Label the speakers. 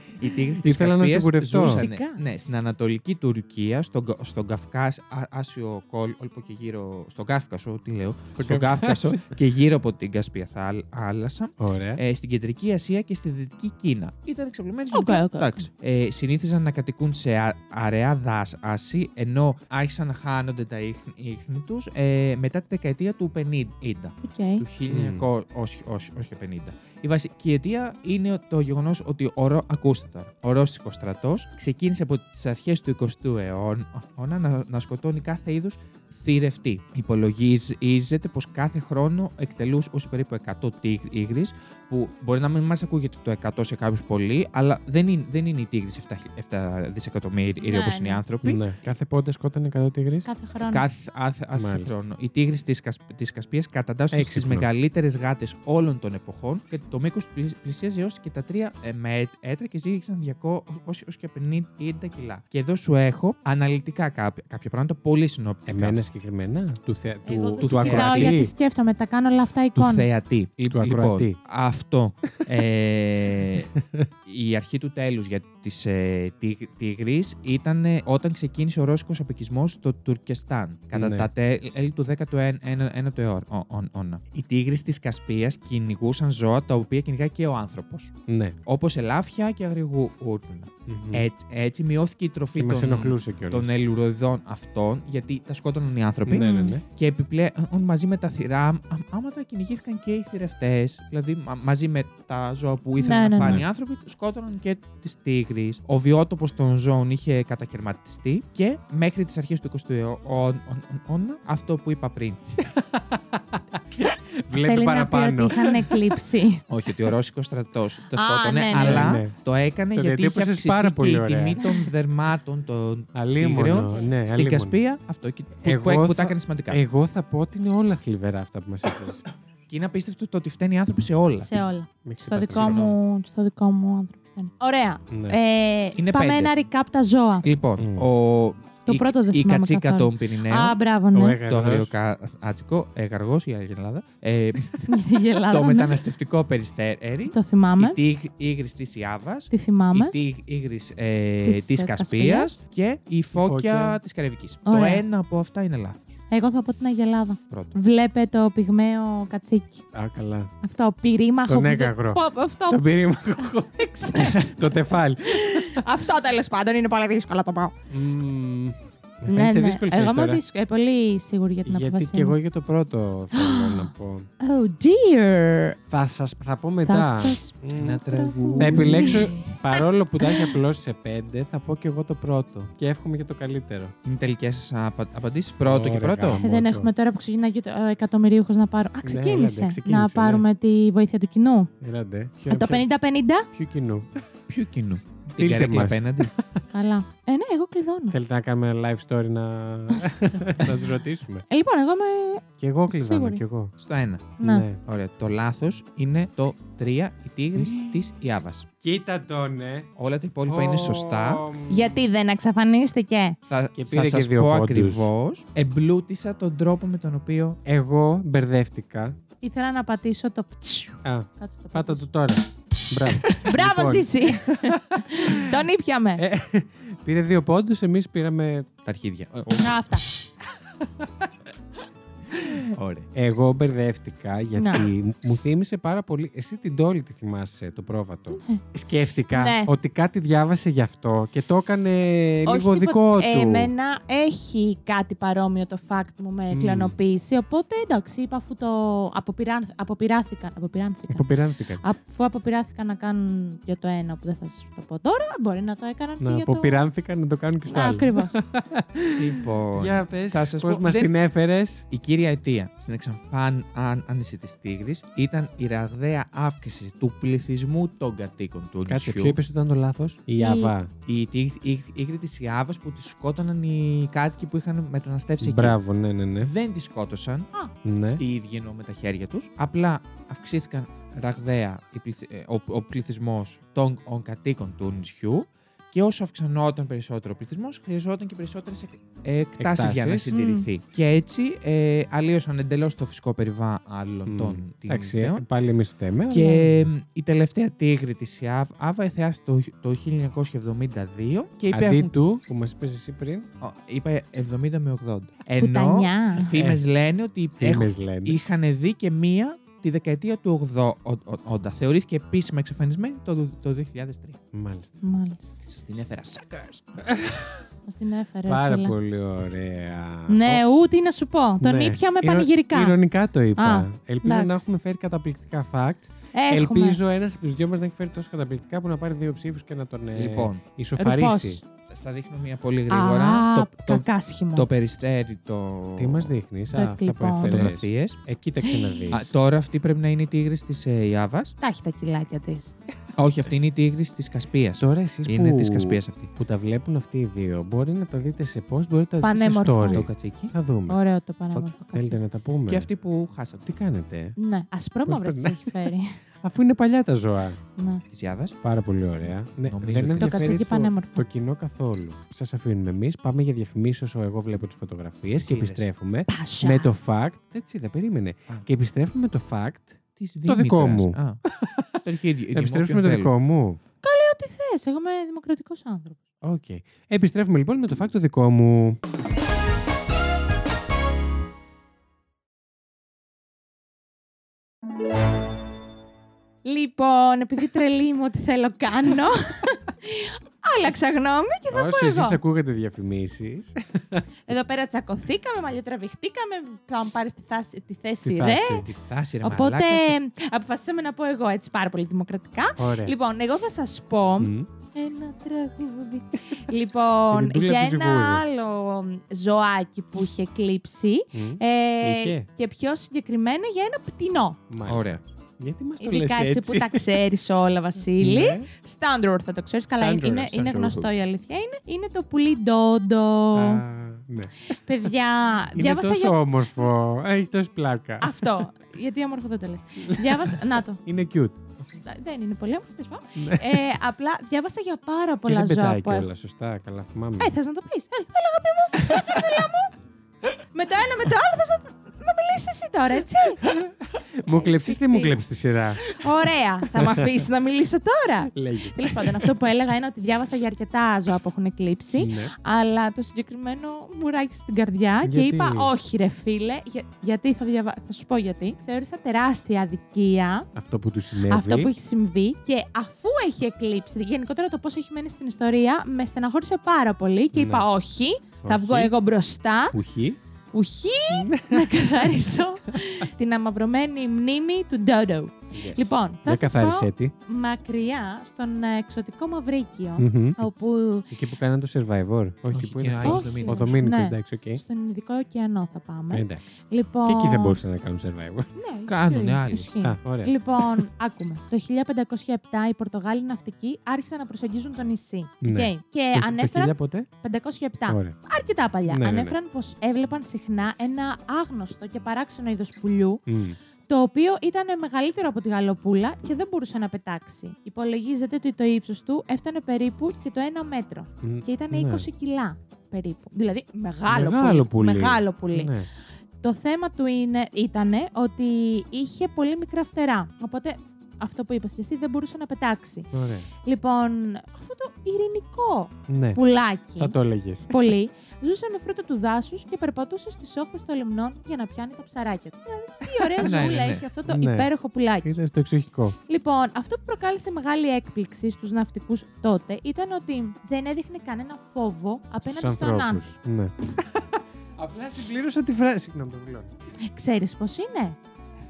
Speaker 1: Η τίγρη τη
Speaker 2: Ήθελα να
Speaker 1: Κασπίας
Speaker 2: σε κουρευτώ.
Speaker 1: ζούσανε,
Speaker 3: Φυσικά.
Speaker 1: ναι, στην Ανατολική Τουρκία, στον, Κα- στον Καυκάσιο κόλπο και γύρω. Στον Κάφκασο, τι λέω. Στον Κάφκασο και γύρω από την Κασπία θάλασσα.
Speaker 2: Ωραία.
Speaker 1: Ε, στην Κεντρική Ασία και στη Δυτική Κίνα. Ήταν εξοπλισμένοι
Speaker 3: Οκ,
Speaker 1: με-
Speaker 3: οκ, οκ.
Speaker 1: εντάξει. Ε, συνήθιζαν να κατοικούν σε α- αραιά δάση, ενώ άρχισαν να χάνονται τα ίχν- ίχνη του μετά τη δεκαετία του 50
Speaker 3: Οκ.
Speaker 1: του 1900, όχι, όχι, όχι και 50. Η βασική αιτία είναι το γεγονό ότι ο, Ρο- ακούστε τώρα, ο Ρώσικο στρατό ξεκίνησε από τι αρχέ του 20ου αιώνα να, να σκοτώνει κάθε είδου θηρευτή. Υπολογίζεται πω κάθε χρόνο εκτελούσαν περίπου 100 τίγρη, που μπορεί να μην μα ακούγεται το 100 σε κάποιου πολύ, αλλά δεν είναι, δεν είναι η τίγρη 7, 7 δισεκατομμύρια
Speaker 3: Ναι,
Speaker 1: όπω είναι
Speaker 3: ναι.
Speaker 1: οι άνθρωποι.
Speaker 2: Ναι. Κάθε πόντα σκότωνε 100 τίγρε.
Speaker 3: Κάθε χρόνο.
Speaker 1: Κάθε, κάθε- κάθε
Speaker 2: Μάλιστα.
Speaker 1: χρόνο. Οι τίγρη τη της Κασπία κατατάσσονται στι
Speaker 2: Έξυπνο.
Speaker 1: μεγαλύτερε γάτε όλων των εποχών και το μήκο του πλησ- πλησίαζε έω και τα ε, 3 μέτρα και ζήγησαν 200 ως ως και 50 κιλά. Και εδώ σου έχω αναλυτικά κάποια, κάποια πράγματα, πολύ συνοπτικά.
Speaker 2: Εμένα συγκεκριμένα. Του, θε...
Speaker 3: Εγώ
Speaker 2: του,
Speaker 3: δεν
Speaker 2: του,
Speaker 3: σου κοιτάω
Speaker 2: ακροατή.
Speaker 3: γιατί σκέφτομαι, τα κάνω όλα αυτά
Speaker 1: Του
Speaker 3: εικόνες.
Speaker 1: θεατή.
Speaker 2: Του
Speaker 1: Λοιπόν,
Speaker 2: ακροατή.
Speaker 1: αυτό. ε, η αρχή του τέλους για τις ε, τίγ- τίγρης ήταν ε, όταν ξεκίνησε ο Ρώσικος απικισμός στο Τουρκεστάν κατά
Speaker 2: Ναι.
Speaker 1: τα τέλη του 19ου αιώνα. Οι τίγρης της Κασπίας κυνηγούσαν ζώα τα οποία κυνηγάει και ο άνθρωπος.
Speaker 2: Ναι.
Speaker 1: Όπως ελάφια και αγριγούρνα.
Speaker 2: Μμμ.
Speaker 1: Έτσι, έτσι μειώθηκε η τροφή
Speaker 2: Και μα
Speaker 1: των,
Speaker 2: ενοχλούσε κιόλα.
Speaker 1: των ελουροδών αυτών γιατί τα σκότωναν οι άνθρωποι.
Speaker 2: Ναι, ναι, ναι.
Speaker 1: Και επιπλέον μαζί με τα θηρά, άματα κυνηγήθηκαν και οι θηρευτέ. Δηλαδή μα- μαζί με τα ζώα που ήθελαν
Speaker 3: Ναι,
Speaker 1: να
Speaker 3: ναι,
Speaker 1: φάνε
Speaker 2: ναι.
Speaker 1: οι άνθρωποι, σκότωναν και τι τίγρη. Ο βιότοπο των ζώων είχε κατακαιρματιστεί και μέχρι τι αρχέ του 20ου αιώνα, αυτό που είπα πριν.
Speaker 3: Θέλει να πει ότι είχαν εκλείψει.
Speaker 1: Όχι, ότι ο Ρώσικο στρατό τα
Speaker 3: Α,
Speaker 1: σκότωνε,
Speaker 3: ναι, ναι,
Speaker 1: αλλά
Speaker 2: ναι.
Speaker 1: το έκανε
Speaker 2: Το
Speaker 1: γιατί είχε
Speaker 2: διατύπωσες
Speaker 1: αυξηθεί
Speaker 2: πάρα πολύ
Speaker 1: και η
Speaker 2: ωραία.
Speaker 1: τιμή των δερμάτων των τίγρεων.
Speaker 2: Αλίμονο. Ναι,
Speaker 1: Στην
Speaker 2: αλίμονο.
Speaker 1: Κασπία, αυτό και- που,
Speaker 2: Εγώ
Speaker 1: που, που
Speaker 2: θα-
Speaker 1: τα έκανε σημαντικά.
Speaker 2: Εγώ θα πω ότι είναι όλα θλιβερά αυτά που μα είπε.
Speaker 1: Και είναι απίστευτο το ότι φταίνουν οι άνθρωποι σε όλα.
Speaker 3: σε όλα. Στο δικό, μου, στο δικό μου άνθρωπο. ήταν. Ωραία.
Speaker 2: Ναι.
Speaker 3: Ε,
Speaker 1: Είναι
Speaker 3: πάμε
Speaker 1: πέντε.
Speaker 3: ένα recap τα ζώα.
Speaker 1: Λοιπόν,
Speaker 2: Μμ.
Speaker 1: ο...
Speaker 3: Το
Speaker 1: η,
Speaker 3: πρώτο δεν
Speaker 1: η
Speaker 3: θυμάμαι
Speaker 1: κατσίκα
Speaker 3: καθόλου.
Speaker 1: των Πυρηναίων,
Speaker 3: Α, μπράβο,
Speaker 2: Ο
Speaker 3: ναι.
Speaker 2: Έγα-
Speaker 1: το
Speaker 2: Εγαργός.
Speaker 1: αγριοκάτσικο, εγαργό η άλλη Ελλάδα, ε,
Speaker 3: Γελάω,
Speaker 1: το
Speaker 3: ναι.
Speaker 1: μεταναστευτικό περιστέρι,
Speaker 3: Το θυμάμαι.
Speaker 1: η τίγ- η ίγρης της Ιάβας,
Speaker 3: Τι θυμάμαι.
Speaker 1: η τίγ- ίγρης ε,
Speaker 3: Της,
Speaker 1: της,
Speaker 3: ε, Κασπίας.
Speaker 1: Κασπίας και η φώκια
Speaker 2: φώκια.
Speaker 1: της Καραϊβικής. Το
Speaker 3: Ωραία.
Speaker 1: ένα από αυτά είναι λάθος.
Speaker 3: Εγώ θα πω την Αγελάδα.
Speaker 1: Πρώτο.
Speaker 3: Βλέπε το πυγμαίο κατσίκι.
Speaker 2: Α, καλά.
Speaker 3: Αυτό, πυρήμαχο.
Speaker 2: Τον
Speaker 3: που δεν-
Speaker 2: έκαγρο.
Speaker 3: Πω, πω, Αυτό,
Speaker 2: Το πήρε
Speaker 3: δεν ξέρω.
Speaker 2: το τεφάλι.
Speaker 3: αυτό τέλο πάντων είναι πολύ δύσκολο να το πάω.
Speaker 2: Μμμ. Με φαίνεται Ε, δύσκολη θέση
Speaker 3: Ναι, Εγώ είμαι
Speaker 2: τώρα.
Speaker 3: δύσκολη. ε, πολύ σίγουρη για την
Speaker 2: Γιατί
Speaker 3: απόφαση.
Speaker 2: και εγώ για το πρώτο θέλω να πω.
Speaker 3: Oh dear.
Speaker 2: Θα σας θα πω μετά.
Speaker 3: Θα σας
Speaker 2: Μμμ.
Speaker 1: Ένα τραγούδι.
Speaker 2: Θα επιλέξω, παρόλο που τα έχει απλώσει σε πέντε, θα πω και εγώ το πρώτο. Και εύχομαι για το καλύτερο.
Speaker 1: Είναι τελικές σας απα... απαντήσεις, πρώτο και
Speaker 2: Ωραία,
Speaker 1: πρώτο.
Speaker 2: γάμο.
Speaker 3: Ε, δεν
Speaker 2: Μότο.
Speaker 3: έχουμε τώρα που ξεκινάει και ο εκατομμυρίουχο να πάρω. Α, ξεκίνησε.
Speaker 2: έλατε, ξεκίνησε,
Speaker 3: να
Speaker 2: ναι.
Speaker 3: πάρουμε τη βοήθεια του κοινού.
Speaker 2: Ελάτε.
Speaker 3: Ε, το 50-50.
Speaker 2: Ποιο κοινού.
Speaker 1: Ποιο κοινού. Την
Speaker 2: Στείλτε
Speaker 1: καρέκλα
Speaker 2: μας.
Speaker 1: απέναντι.
Speaker 3: Καλά. Ε, ναι, εγώ κλειδώνω.
Speaker 2: Θέλετε να κάνουμε ένα live story να, να του ρωτήσουμε.
Speaker 3: Ε, λοιπόν, εγώ είμαι.
Speaker 2: Κι εγώ κλειδώνω,
Speaker 3: Σίγουρη.
Speaker 2: κι εγώ.
Speaker 1: Στο ένα.
Speaker 3: Ναι.
Speaker 1: Ωραία. Το λάθος είναι το 3, η τίγρης της Ιάβας.
Speaker 2: Κοίτα τον, ναι.
Speaker 1: Όλα τα υπόλοιπα είναι σωστά.
Speaker 3: Γιατί δεν εξαφανίστηκε.
Speaker 1: Θα,
Speaker 2: Και
Speaker 1: θα
Speaker 2: πήρε και
Speaker 1: σας
Speaker 2: δύο
Speaker 1: πω
Speaker 2: πόντους.
Speaker 1: ακριβώς. Εμπλούτησα τον τρόπο με τον οποίο...
Speaker 2: Εγώ μπερδεύτηκα.
Speaker 3: Ήθελα να πατήσω το. φτσιου.
Speaker 2: Α,
Speaker 3: Κάτσε το
Speaker 2: πάτα
Speaker 3: πατήσω.
Speaker 2: το τώρα. Μπράβο.
Speaker 3: Μπράβο,
Speaker 2: Λοιπόν.
Speaker 3: Ζήση. Τον ήπιαμε.
Speaker 2: Ε, πήρε δύο πόντου, εμεί πήραμε.
Speaker 1: Τα αρχίδια. Ε,
Speaker 3: Να, Αυτά.
Speaker 1: Ωραία.
Speaker 2: Εγώ μπερδεύτηκα
Speaker 3: Ναι.
Speaker 2: γιατί μου θύμισε πάρα πολύ. Εσύ την Τόλη τη θυμάσαι το πρόβατο. Σκέφτηκα
Speaker 3: Ναι.
Speaker 2: ότι κάτι διάβασε γι' αυτό και το έκανε
Speaker 3: Όχι
Speaker 2: Ε,
Speaker 3: τίποτα-
Speaker 2: λίγο
Speaker 3: Ε,
Speaker 2: δικό του.
Speaker 3: Εμένα έχει κάτι παρόμοιο το fact μου με
Speaker 2: Μμμ.
Speaker 3: κλανοποίηση. Οπότε εντάξει, είπα αφού το. αποπειράν- Αποπειράθηκα.
Speaker 2: Ε,
Speaker 3: Αποπειράνθηκα.
Speaker 2: Υποπειράνθηκα.
Speaker 3: Αφού αποπειράθηκαν να κάνουν για το ένα που δεν θα σα το πω τώρα, μπορεί να το έκαναν και
Speaker 2: Να
Speaker 3: για το.
Speaker 2: αποπειράνθηκα να το κάνουν και στο άλλο.
Speaker 3: Ακριβώ.
Speaker 1: Λοιπόν,
Speaker 2: Για πες,
Speaker 1: θα σας
Speaker 2: πώς
Speaker 1: πω,
Speaker 2: μας
Speaker 1: δεν-
Speaker 2: την έφερε.
Speaker 1: η κύρια αιτία στην εξαφάνιση τη Τίγρη ήταν η ραγδαία αύξηση του πληθυσμού των κατοίκων του
Speaker 2: Κάτσε,
Speaker 1: νησιού.
Speaker 2: ποιο είπε ότι ήταν το λάθο. Η Αβά.
Speaker 1: Η τίγ- η Τίγρη τη Ιάβα που τη σκότωναν οι κάτοικοι που είχαν μεταναστεύσει
Speaker 2: Μπράβο, ναι, ναι, ναι.
Speaker 1: εκεί. Δεν τη σκότωσαν
Speaker 2: ναι.
Speaker 1: οι ίδιοι εννοώ με τα χέρια του. Απλά αυξήθηκαν ραγδαία οι πληθυ- ε, ο, ο πληθυσμό των των κατοίκων του νησιού και όσο αυξανόταν περισσότερο ο πληθυσμό, χρειαζόταν και περισσότερε εκτάσει για να
Speaker 2: Εκτάσεις.
Speaker 1: συντηρηθεί. Και έτσι ε, αλλίωσαν εντελώ το φυσικό περιβάλλον
Speaker 2: Μμ.
Speaker 1: των
Speaker 2: Εντάξει,
Speaker 1: τίγρων.
Speaker 2: ε, πάλι εμεί φταίμε.
Speaker 1: Και ε, η τελευταία τίγρη της ΙΑΒ, Άβα εθεάς το, το 1972 και
Speaker 2: αλλά-
Speaker 1: είπε,
Speaker 2: Αντί
Speaker 1: έχουν-
Speaker 2: του που μα είπε εσύ πριν.
Speaker 1: ο, είπε 70 με 80. Ενώ
Speaker 3: Πουτανιά.
Speaker 2: Ε.
Speaker 1: φήμες λένε ότι έχουν-
Speaker 2: Φήμε λένε.
Speaker 1: είχαν δει και μία τη δεκαετία του 80. Θεωρήθηκε επίσημα εξαφανισμένη το, το 2003.
Speaker 2: Μάλιστα.
Speaker 3: Μάλιστα.
Speaker 1: Σας την έφερα, suckers!
Speaker 3: Μα την έφερε.
Speaker 2: Πάρα
Speaker 3: φίλε.
Speaker 2: πολύ ωραία.
Speaker 3: Ναι, ούτε να σου πω. Τον
Speaker 2: Ναι.
Speaker 3: ήπια με
Speaker 2: Ιρο-
Speaker 3: πανηγυρικά.
Speaker 2: Ηρωνικά το είπα.
Speaker 3: Α,
Speaker 2: Ελπίζω να
Speaker 3: εντάξει.
Speaker 2: έχουμε φέρει καταπληκτικά facts.
Speaker 3: Έχουμε.
Speaker 2: Ελπίζω ένα από του δυο μα να έχει φέρει τόσο καταπληκτικά που να πάρει δύο ψήφου και να τον ε,
Speaker 1: Λοιπόν,
Speaker 2: ισοφαρίσει.
Speaker 3: Ρουπός.
Speaker 1: στα δείχνω μία πολύ γρήγορα.
Speaker 3: Α,
Speaker 1: το, το,
Speaker 3: κακάσχημο.
Speaker 1: το περιστέρι, το...
Speaker 2: Τι μα δείχνει,
Speaker 3: Το
Speaker 2: αυτά που
Speaker 3: εκλειπώνω.
Speaker 2: έφερε.
Speaker 1: Φωτογραφίες.
Speaker 2: Ε, κοίταξε να δει.
Speaker 1: Α, τώρα αυτή πρέπει να είναι η τίγρης της ε, Ιάβας.
Speaker 3: Τα έχει τα κιλάκια τη.
Speaker 1: Όχι, αυτή είναι η τίγρης της Κασπίας.
Speaker 2: Τώρα εσεί
Speaker 1: Είναι
Speaker 2: που,
Speaker 1: της Κασπίας αυτή.
Speaker 2: που τα βλέπουν αυτοί οι δύο, μπορεί να τα δείτε σε πώ, μπορείτε να τα δείτε σε
Speaker 3: Πανέμορφο.
Speaker 2: story.
Speaker 1: Το κατσίκι.
Speaker 2: Θα δούμε.
Speaker 3: Ωραίο το πανέμορφο.
Speaker 2: Ναι. Θέλετε να τα πούμε.
Speaker 1: Και αυτή που χάσατε.
Speaker 2: Τι κάνετε. ε?
Speaker 3: Ναι, ασπρόμαυρε
Speaker 2: Πώς
Speaker 3: τι
Speaker 2: περνάει.
Speaker 3: έχει φέρει.
Speaker 2: Αφού είναι παλιά τα ζώα.
Speaker 3: ναι.
Speaker 1: Τη Ιάβας.
Speaker 2: Πάρα πολύ ωραία. Ναι, δεν
Speaker 1: Νομίζω ότι-
Speaker 2: ενδιαφέρει
Speaker 1: Το
Speaker 3: κατσίκι
Speaker 2: το,
Speaker 3: πανέμορφο.
Speaker 2: το κοινό καθόλου. Σα αφήνουμε εμεί. Πάμε για διαφημίσει όσο εγώ βλέπω τι φωτογραφίε
Speaker 1: Εσύ
Speaker 2: και
Speaker 1: είδες.
Speaker 2: επιστρέφουμε.
Speaker 3: Πάσα.
Speaker 2: Με το fact. Έτσι είδα, περίμενε.
Speaker 1: Α.
Speaker 2: Και επιστρέφουμε με το fact.
Speaker 1: Της
Speaker 2: Το δικό
Speaker 1: Δήμητρας.
Speaker 2: μου.
Speaker 1: Α, Στο αρχίδι.
Speaker 2: Να επιστρέψουμε με το δικό μου.
Speaker 3: Θε, εγώ είμαι δημοκρατικό άνθρωπο.
Speaker 2: Οκ. Επιστρέφουμε λοιπόν με το fact το δικό μου.
Speaker 3: Λοιπόν, επειδή τρελή μου ότι θέλω κάνω, άλλαξα γνώμη και θα
Speaker 2: Όσοι
Speaker 3: πω εγώ.
Speaker 2: εσεί ακούγατε διαφημίσει.
Speaker 3: Εδώ πέρα τσακωθήκαμε, μαλλιοτραβηχτήκαμε, θα μου πάρει τη, θάση- τη θέση
Speaker 2: Στη
Speaker 3: ρε.
Speaker 2: φάση.
Speaker 1: Τη θάση, ρε
Speaker 3: Οπότε
Speaker 1: μαλάκα.
Speaker 3: αποφασίσαμε να πω εγώ έτσι πάρα πολύ δημοκρατικά.
Speaker 2: Ωραία.
Speaker 3: Λοιπόν, εγώ θα σας πω
Speaker 2: Μμμ.
Speaker 3: ένα τραγούδι. λοιπόν,
Speaker 2: Η δεντούλα
Speaker 3: για
Speaker 2: του
Speaker 3: ένα άλλο ζωάκι που είχε κλείψει.
Speaker 2: Μμ.
Speaker 3: ε,
Speaker 2: Είχε.
Speaker 3: Και πιο συγκεκριμένα για ένα πτηνό.
Speaker 2: Μάλιστα.
Speaker 1: Ωραία.
Speaker 2: Γιατί μα το λε
Speaker 3: Ειδικά
Speaker 2: έτσι.
Speaker 3: εσύ που τα ξέρεις όλα, Βασίλη.
Speaker 2: Ναι.
Speaker 3: Στάντρορ θα το ξέρεις καλά.
Speaker 2: Standard,
Speaker 3: είναι, είναι
Speaker 2: standard.
Speaker 3: γνωστό η αλήθεια. Είναι, είναι το πουλί ντόντο.
Speaker 2: Α, ναι.
Speaker 3: Παιδιά,
Speaker 2: Είναι
Speaker 3: διάβασα
Speaker 2: τόσο
Speaker 3: για...
Speaker 2: όμορφο. Έχει τόση πλάκα.
Speaker 3: Αυτό. Γιατί όμορφο δεν το λες. διάβασα... Να το.
Speaker 2: Είναι cute.
Speaker 3: Δεν είναι πολύ όμορφο, τέλος πάντων. ε, Απλά διάβασα για πάρα
Speaker 2: Ναι. Και
Speaker 3: πολλά
Speaker 2: δεν
Speaker 3: ζώα
Speaker 2: πετάει
Speaker 3: που έχουν.
Speaker 2: κιόλα, σωστά. Καλά, θυμάμαι.
Speaker 3: Ε, θες να το πεις. Έλα, έλα αγάπη μου. Έλα, μου. με το ένα, με το άλλο θες να, να μιλήσεις εσύ τώρα, έτσι.
Speaker 2: μου κλέψει ή
Speaker 3: εσύ
Speaker 2: δεν μου
Speaker 3: τι.
Speaker 2: κλέψει τη σειρά.
Speaker 3: Ωραία. Θα με αφήσει να μιλήσω τώρα.
Speaker 2: Λέγε.
Speaker 3: Τέλο πάντων, αυτό που έλεγα είναι ότι διάβασα για αρκετά ζώα που έχουν εκλείψει.
Speaker 2: Ναι.
Speaker 3: Αλλά το συγκεκριμένο μου ράγει στην καρδιά και
Speaker 2: Γιατί?
Speaker 3: είπα όχι ρε φίλε, για- γιατί θα, διαβα... θα σου πω γιατί. Θεώρησα τεράστια αδικία
Speaker 2: Αυτό που του συνέβη.
Speaker 3: αυτό που έχει συμβεί και αφού έχει εκλείψει, γενικότερα το πώς έχει μένει στην ιστορία, με στεναχώρησε πάρα πολύ και
Speaker 2: Ναι.
Speaker 3: είπα όχι, θα
Speaker 2: Όχι. Ναι.
Speaker 3: βγω εγώ μπροστά,
Speaker 2: Που χει.
Speaker 3: ουχή, να καθαρίσω την αμαυρωμένη μνήμη του Ντόντο. Λοιπόν, θα
Speaker 2: δεν
Speaker 3: σας πω
Speaker 2: καθάρισε τι.
Speaker 3: μακριά στον ε, εξωτικό Μαυρίκιο,
Speaker 2: Μμμ.
Speaker 3: όπου
Speaker 2: Εκεί που κάνανε το survivor. Όχι,
Speaker 1: Όχι,
Speaker 2: που
Speaker 1: και
Speaker 2: είναι.
Speaker 1: ο Άγιος
Speaker 3: Όχι.
Speaker 1: Δομήνικος.
Speaker 2: Ο Δομήνικο,
Speaker 3: Ναι.
Speaker 2: εντάξει, οκ. Ε,
Speaker 3: στον Ειδικό ωκεανό θα πάμε.
Speaker 2: Εντάξει.
Speaker 3: Λοιπόν,
Speaker 2: Και εκεί δεν μπορούσαν να κάνουν survivor.
Speaker 3: Ναι,
Speaker 1: Κάνουνε
Speaker 3: ισχύει,
Speaker 1: άλλοι.
Speaker 3: ισχύει.
Speaker 2: Α, ωραία.
Speaker 3: Λοιπόν, άκουμε. Το 1507 οι Πορτογάλοι ναυτικοί άρχισαν να προσεγγίζουν το νησί.
Speaker 2: Ναι.
Speaker 3: Οκ. Και
Speaker 2: Το- το
Speaker 3: ανέφεραν.
Speaker 2: 1000 ποτέ.
Speaker 3: 507.
Speaker 2: Ωραία.
Speaker 3: Αρκετά παλιά.
Speaker 2: Ναι, ναι, ναι.
Speaker 3: Ανέφεραν πως έβλεπαν συχνά ένα άγνωστο και παράξενο είδο πουλιού,
Speaker 2: Μμ.
Speaker 3: το οποίο ήταν μεγαλύτερο από τη γαλοπούλα και δεν μπορούσε να πετάξει. Υπολογίζεται ότι το ύψο του έφτανε περίπου και το ένα μέτρο.
Speaker 2: Μμ.
Speaker 3: Και ήταν
Speaker 2: Ναι.
Speaker 3: 20 κιλά περίπου. Δηλαδή μεγάλο,
Speaker 2: Μεγάλο πουλί.
Speaker 3: Μεγάλο πουλί.
Speaker 2: Ναι.
Speaker 3: Το θέμα του είναι, ήτανε ότι είχε πολύ μικρά φτερά. Οπότε αυτό που είπες και εσύ δεν μπορούσε να πετάξει.
Speaker 2: Ωραία.
Speaker 3: Λοιπόν, αυτό το ειρηνικό
Speaker 2: Ναι.
Speaker 3: πουλάκι
Speaker 2: Θα το έλεγε.
Speaker 3: πολύ ζούσε με φρούτα του δάσου και περπατούσε στι όχθε των λιμνών για να πιάνει τα ψαράκια του. Δηλαδή, τι ωραία
Speaker 1: Ναι,
Speaker 3: ζούλα
Speaker 1: ναι, ναι.
Speaker 3: είχε αυτό το
Speaker 2: Ναι.
Speaker 3: υπέροχο πουλάκι.
Speaker 2: Ήταν στο εξοχικό.
Speaker 3: Λοιπόν, αυτό που προκάλεσε μεγάλη έκπληξη στους ναυτικούς τότε ήταν ότι δεν έδειχνε κανένα φόβο απέναντι
Speaker 2: Στους
Speaker 3: στον άνθρωπο.
Speaker 2: ανθρώπους. Ναι. Απλά συμπλήρωσα τη φράση. Συγγνώμη, το μιλώνω.
Speaker 3: Ξέρεις πώς είναι?